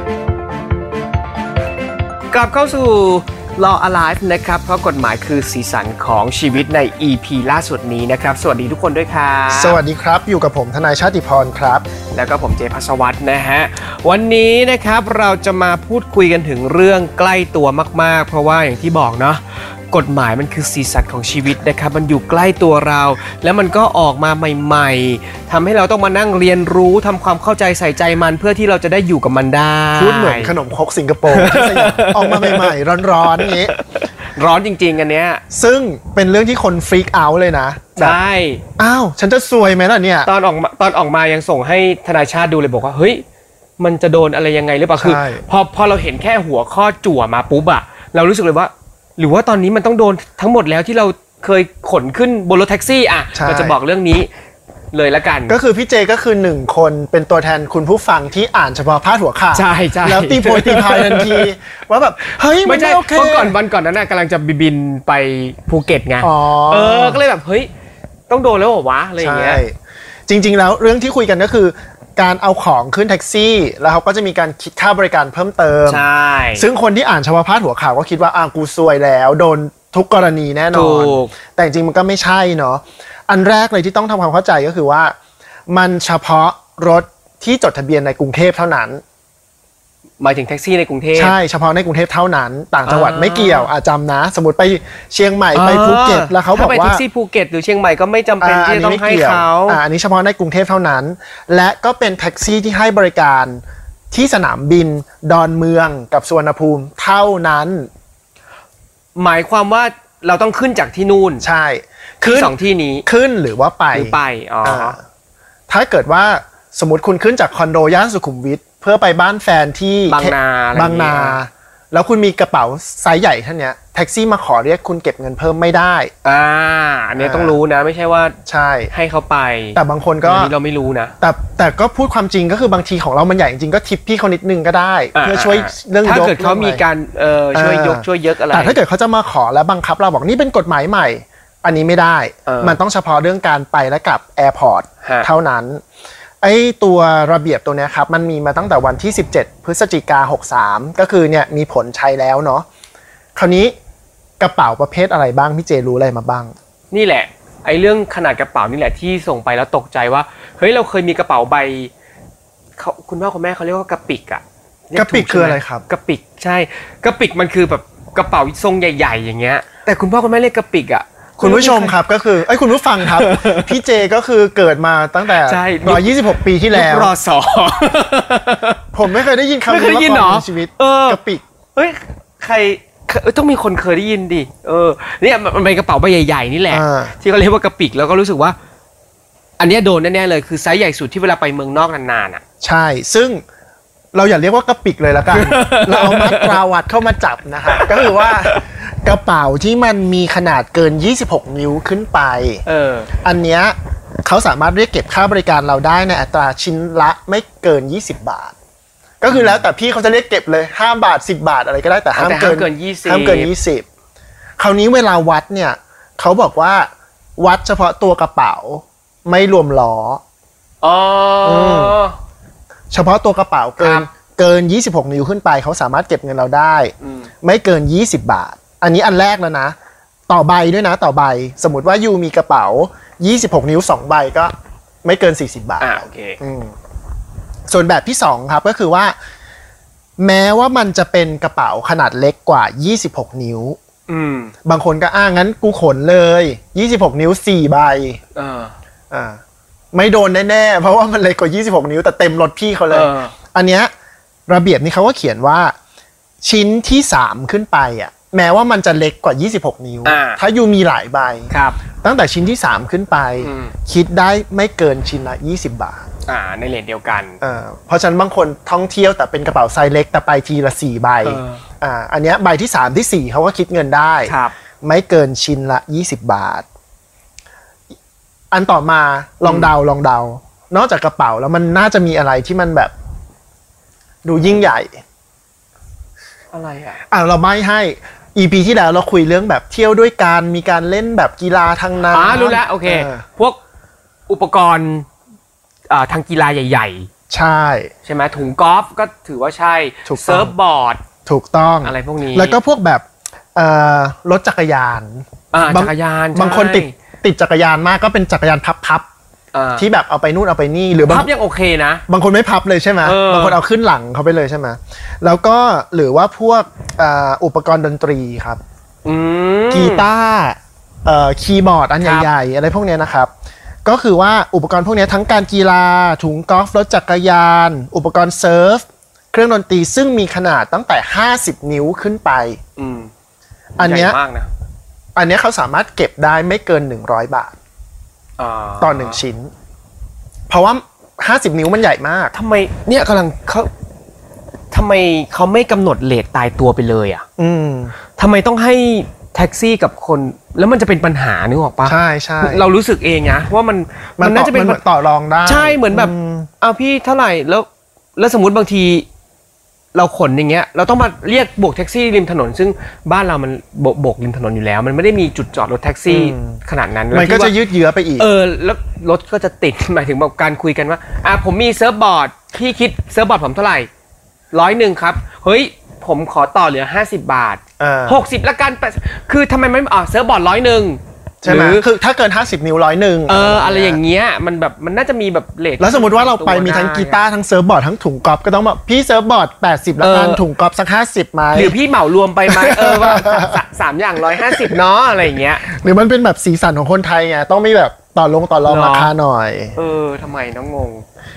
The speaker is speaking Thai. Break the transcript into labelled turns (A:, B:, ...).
A: กลับเข้าสู่ Law Alive นะครับ เพราะกฎหมายคือสีสันของชีวิตใน EP ล่าสุดนี้นะครับ สวัสดีทุกคนด้วยครับ
B: สวัสดีครับ อยู่กับผมทนายชาติพรครับ
A: แล้วก็ผมเจพัสวัตรนะฮะ วันนี้นะครับเราจะมาพูดคุยกันถึงเรื่องใกล้ตัวมาก ๆ เพราะว่าอย่างที่บอกเนาะกฎหมายมันคือสีสันของชีวิตนะครับ มันอยู่ใกล้ตัวเรา แล้วมันก็ออกมาใหม่ ๆทำให้เราต้องมานั่งเรียนรู้ทำความเข้าใจใส่ใจมันเพื่อที่เราจะได้อยู่กับมันได้
B: พูดเหมือนขนมครกสิงคโป ร์ที่สยามออกมาใหม่ๆ ร้อนๆนี้
A: ร้อนจริงๆอันเนี้ย
B: ซึ่งเป็นเรื่องที่คนฟรีกเอาท์เลยนะแบ
A: ใช
B: บ่ อ้าว ฉันจะซวยไหมล่ะเนี่ย
A: ตอนออกมาตอนออกมายังส่งให้ทนายชาติดูเลยบอกว่า เฮ้ย มันจะโดนอะไรยังไงหรือเปล่าคือ
B: ใช่
A: พอพอเราเห็นแค่หัวข้อจั่วมาปุ๊บอะเรารู้สึกเลยว่า หรือว่าตอนนี้มันต้องโดนทั้งหมดแล้วที่เราเคยขนขึ้นบนรถแท็กซี่อะเราจะบอกเรื่องนี้เลยละกัน
B: ก็คือพี่เจก็คือหนึ่งคนเป็นตัวแทนคุณผู้ฟังที่อ่านเฉพาะพาดหัวข่าว
A: ใช่ใช่
B: แล้วตีโพยตีพายทันที ว่าแบบ เฮ้ยมั
A: ไม่
B: น
A: ใช่
B: ไม่โอเค
A: เมื่อก่อนวันก่อนนั้นน่ะกำลังจะบินไปภูเก็ตไง
B: อ๋อ
A: เออก็เลยแบบเฮ้ยต้องโดนแล้วเหรอวะอะไรอย่างเงี้ย
B: ใช่จริงๆแล้วเรื่องที่คุยกันก็คือ การเอาของขึ้นแท็กซี่ แล้วเขาก็จะมีการคิดค่าบริการเพิ่มเติม
A: ใช่
B: ซึ่งคนที่อ่านเฉพาะพาดหัวข่าวก็คิดว่าอ่ากูซวยแล้ว โดนทุกกรณีแน่น
A: ถู
B: อน
A: ก
B: แต่จริงๆมันก็ไม่ใช่เนาะอันแรกเลยที่ต้องทำความเข้าใจก็คือว่า มันเฉพาะรถที่จดทะเบียนในกรุงเทพเท่านั้น
A: หมายถึงแท็กซี่ในกรุงเทพ
B: ใช่เฉพาะในกรุงเทพเท่านั้น ต่างจังหวัด
A: อ่า
B: ไม่เกี่ยวอาจำนะ สมมติไปเชียงใหม่ไปภูเก็ตแล้วเขาบอก
A: ถ้ไปแท็
B: ว่า
A: กซี่ภูเก็ตหรือเชียงใหม่ก็ไม่จำเป็นที่จะต้องให้เขา
B: อ่าอันนี้เฉพาะในกรุงเทพเท่านั้น และก็เป็นแท็กซี่ที่ให้บริการที่สนามบิน ดอนเมืองกับสุวรรณภูมิเท่านั้น
A: หมายความว่าเราต้องขึ้นจากที่นู่น
B: ใช่
A: ที่
B: ขึ้น
A: สองที่นี้
B: ขึ้นหรือว่าไป
A: หรือไปอ๋ออา
B: ถ้าเกิดว่าสมมติคุณขึ้นจากคอนโดย่านสุขุมวิทเพื่อไปบ้านแฟนที่
A: บางนาอะไร
B: บางนา
A: อย่เย
B: แล้วคุณมีกระเป๋าไซส์ใหญ่เท่าเนี้ยแท็กซี่มาขอเรียกคุณเก็บเงินเพิ่มไม่ได้
A: อ่าอันนี้
B: อ่า
A: ต้องรู้นะ ไม่ใช่ว่า
B: ใช่
A: ให้เขาไป
B: แต่บางคนก็
A: อันนี้เราไม่รู้นะ
B: แต่แต่ก็พูดความจริงก็คือบางทีของเรามันใหญ่จริงๆก็ทิปพี่เขานิดนึงก็ได้ เพื่อช่วยเรื่องยก
A: ถ้าเกิดเขามีการเอ่อช่วยยกช่วยเยกอะไร
B: แต่ถ้าเกิดเขาจะมาขอแล้วบังคับเราบอกนี่เป็นกฎหมายใหม่ อันนี้ไม่ได้
A: เออ
B: มันต้องเฉพาะเรื่องการไปและกลับแอร์พอร์ต
A: ฮะ
B: เท่านั้นไอ้ตัวระเบียบตัวเนี้ยครับ มันมีมาตั้งแต่วันที่ 17 พฤศจิกา63 ก็คือเนี่ยมีผลใช้แล้วเนาะคราวนี้กระเป๋าประเภทอะไรบ้างพี่เจรู้อะไรมาบ้าง
A: นี่แหละ ไอ้เรื่องขนาดกระเป๋านี่แหละที่ส่งไปแล้วตกใจว่าเฮ้ยเราเคยมีกระเป๋าใบเขาคุณพ่อคุณแม่เขาเรียกว่ากระปิกอะเย
B: กระปิก
A: ถู
B: คือ
A: ใช่หม
B: อะไรครับ
A: กระปิกใช่ กระปิกมันคือแบบกระเป๋าทรงใหญ่ ๆ อย่างเงี้ย แต่คุณพ่อคุณแม่เรียกกระปิกอะ
B: คุณผู้ชมครับก็คือไอ้ยคุณผู้ฟัง ครับ พี่เจก็คือเกิดมาตั้งแต่
A: ใช่
B: ร้อยยี่สิบหกปีที่แล้ว
A: รอสอ
B: ผมไม่เคยได้ยินคำ
A: ไม่
B: นี้
A: เคยได้ยิน
B: มา
A: เหร
B: ก่
A: อ
B: อนในชีวิต
A: เออ
B: กระปิก
A: เฮ้ย ใครเคเอ้ยต้องมีคนเคยได้ยินดิ เออ เนี่ยมันมันเป็นกระเป๋าใบใหญ่ๆนี่แหละ
B: อ่า
A: ที่เขาเรียกว่ากระปิกแล้วก็รู้สึกว่า อันเนี้ยโดนแน่ๆเลยคือไซส์ใหญ่สุดที่เวลาไปเมืองนอกนานๆอ่ะ
B: ใช่ ซึ่งเราอย่าเรียกว่ากระปิกเลยละ กัน เราเอามัดกราวัดเข้ามาจับนะครับ ก็คือว่ากระเป๋าที่มันมีขนาดเกิน 26 นิ้วขึ้นไป
A: เออ
B: อันเนี้ยเขาสามารถเรียกเก็บค่าบริการเราได้ในอัตราชิ้นละไม่เกิน 20 บาท ก็คือแล้วแต่พี่เขาจะเรียกเก็บเลย5บาท 10 บาทอะไรก็ได้แต่ห้าม
A: แต่
B: เกิ
A: ห้าม
B: น
A: เกิน20
B: ห้ามเกิน 20 คราวนี้เวลาวัดเนี่ยเขาบอกว่าวัดเฉพาะตัวกระเป๋าไม่รวมล้อ
A: อ๋ออ
B: ม เฉพาะตัวกระเป๋าเกิ
A: ครั
B: น
A: บ
B: เกิน 26 นิ้วขึ้นไปเขาสามารถเก็บเงินเราได้
A: อืม
B: ไม่เกิน 20 บาท อันนี้อันแรกแล้วนะ ต่อใบด้วยนะ ต่อใบ สมมติว่ายูมีกระเป๋า 26 นิ้ว 2 ใบก็ไม่เกิน 40 บาท
A: อ่าโอเค
B: อืมส่วนแบบที่ 2 ครับก็คือว่า แม้ว่ามันจะเป็นกระเป๋าขนาดเล็กกว่า 26 นิ้ว
A: อืม
B: บางคนก็อ้างงั้นกูขนเลย 26 นิ้ว 4 ใบ
A: เออ
B: อ่าไม่โดนแน่ๆ เพราะว่ามันเล็กกว่า 26 นิ้วแต่เต็มรถพี่เขา
A: เอ
B: เลย
A: อ
B: อันเนี้ยระเบียบนี้เขาก็เขียนว่าชิ้นที่ 3 ขึ้นไปอ่ะแม้ว่ามันจะเล็กกว่า 26 นิ้ว
A: อ่า
B: ถ้ายูมีหลายใบ
A: ครับ
B: ตั้งแต่ชิ้นที่ 3 ขึ้นไป
A: อืม
B: คิดได้ไม่เกินชิ้นละ 20 บาท
A: อ่า ในเลนเดียวกัน
B: เอ่อเพราะฉะนั้นบางคนท่องเที่ยวแต่เป็นกระเป๋าไซส์เล็กแต่ไปทีละ 4 ใบ
A: เออ
B: อ่าอันเนี้ยใบที่ 3 ทีสี่4 เขาก็คิดเงินได้
A: ครับ
B: ไม่เกินชิ้นละ 20 บาท อันต่อมาลองเดาลองเดา นอกจากกระเป๋าแล้วมันน่าจะมีอะไรที่มันแบบ ดูยิ่งใหญ่
A: อะไรอ่ะ
B: อ่ะเราไม่ให้ EP ที่แล้วเราคุยเรื่องแบบเที่ยวด้วยกันมีการเล่นแบบกีฬาทางน้ำ
A: อ๋อรู้แล้วโอเค
B: อ
A: พวกอุปกรณ์อ่าทางกีฬาใหญ่
B: ใช่
A: ๆ ใช่ไหมถุงกอล์ฟก็ถือว่าใช่
B: ถูกต้อง
A: เซิร์ฟบอร์ด
B: ถูกต้อง
A: อะไรพวกนี้
B: แล้วก็พวกแบบเอ่อรถจักรยาน
A: อ่า
B: บาง
A: จักรยาน
B: บางคนติดติดจักรยานมากก็เป็นจักรยานพับๆ
A: ที่
B: ที่แบบเอาไปนู่นเอาไปนี่หรือบาง
A: พับยังโอเคนะ
B: บางคนไม่พับเลยใช่ไหม
A: เออ
B: บางคนเอาขึ้นหลังเขาไปเลยใช่ไหมแล้วก็หรือว่าพวกเอ่ออุปกรณ์ดนตรีครับ
A: อืม
B: กีตาร์เอ่อคีย์บอร์ดอันใหญ่ๆ อะไรพวกเนี้ยนะครับ ก็คือว่าอุปกรณ์พวกเนี้ยทั้งการกีฬา ถุงกอล์ฟรถจักรยาน อุปกรณ์เซิร์ฟ เครื่องดนตรีซึ่งมีขนาดตั้งแต่ 50 นิ้วขึ้นไป
A: อืม
B: อันเนี้ย
A: ใหญ่มากนะ
B: อันเนี้ยเขาสามารถเก็บได้ไม่เกิน 100 บาท
A: า
B: ต่อหนึ่งชิ้น เพราะว่า 50 นิ้วมันใหญ่มาก
A: ทำไมเนี่ยกำลังเขาทำไมเขาไม่กำหนดเลทตายตัวไปเลยอ่ะ
B: อืม
A: ทำไมต้องให้แท็กซี่กับคน แล้วมันจะเป็นปัญหานึกออกปะ
B: ใช่ใช่
A: เรารู้สึกเองนะว่ามัน
B: มัน
A: น่า
B: น่า
A: จะ
B: จะ
A: เป็
B: เป็นนต่อรองได้
A: ใช่เหมือนแบบ
B: ม
A: เอาพี่เท่าไหร่แล้ว แล้วสมมติบางที เราขนอย่างเงี้ย เราต้องมาเรียกโบกแท็กซี่ริมถนน ซึ่งบ้านเรามันโบโบกริมถนนอยู่แล้ว มันไม่ได้มีจุดจอดรถแท็กซี่ขนาดนั้น
B: มันก็
A: แล้วที่
B: จะ
A: ว่า
B: ยืดเยื้อไปอีก
A: เออแล้วรถก็จะติด หมายถึงแบบการคุยกันว่าอ่ะผมมีเซิร์ฟบอร์ดพี่คิดเซิร์ฟบอร์ดผมเท่าไหร่ร้อยหนึ่งครับ เฮ้ย ผมขอต่อเหลือ 50 บาท
B: เออ
A: หกสิบละกันแปดคือทำไมมันอ๋อเซิร์ฟบอร์ดร้อยหนึ่ง
B: ใช่ไหม
A: รือ
B: คือถ้าเกิน 50 นิ้วร้อยหนึ่ง
A: เอออะไรอย่างเงี้ยมันแบบมันน่าจะมีแบบเลท
B: แล้วสมมติว่าเราไปมีทั้งกีตาร์ทั้งเซิร์ฟบอร์ดทั้งถุงกอล์ฟก็ต้องแบบพี่เซิร์ฟบอร์ด 80 แล้วกัน
A: เออ
B: ถุงกอล์ฟสัก 50ไหม
A: หรือพี่เหมารวมไปไหมเออว่าสะสามอย่างร้อยห้าสิบเนาะอะไรอย่างเงี้ย
B: หรือมันเป็นแบบสีสันของคนไทยไงต้องมีแบบต่อลงต่อรอง
A: เหรอ
B: ราคาหน่อย
A: เออทำไมน้องงง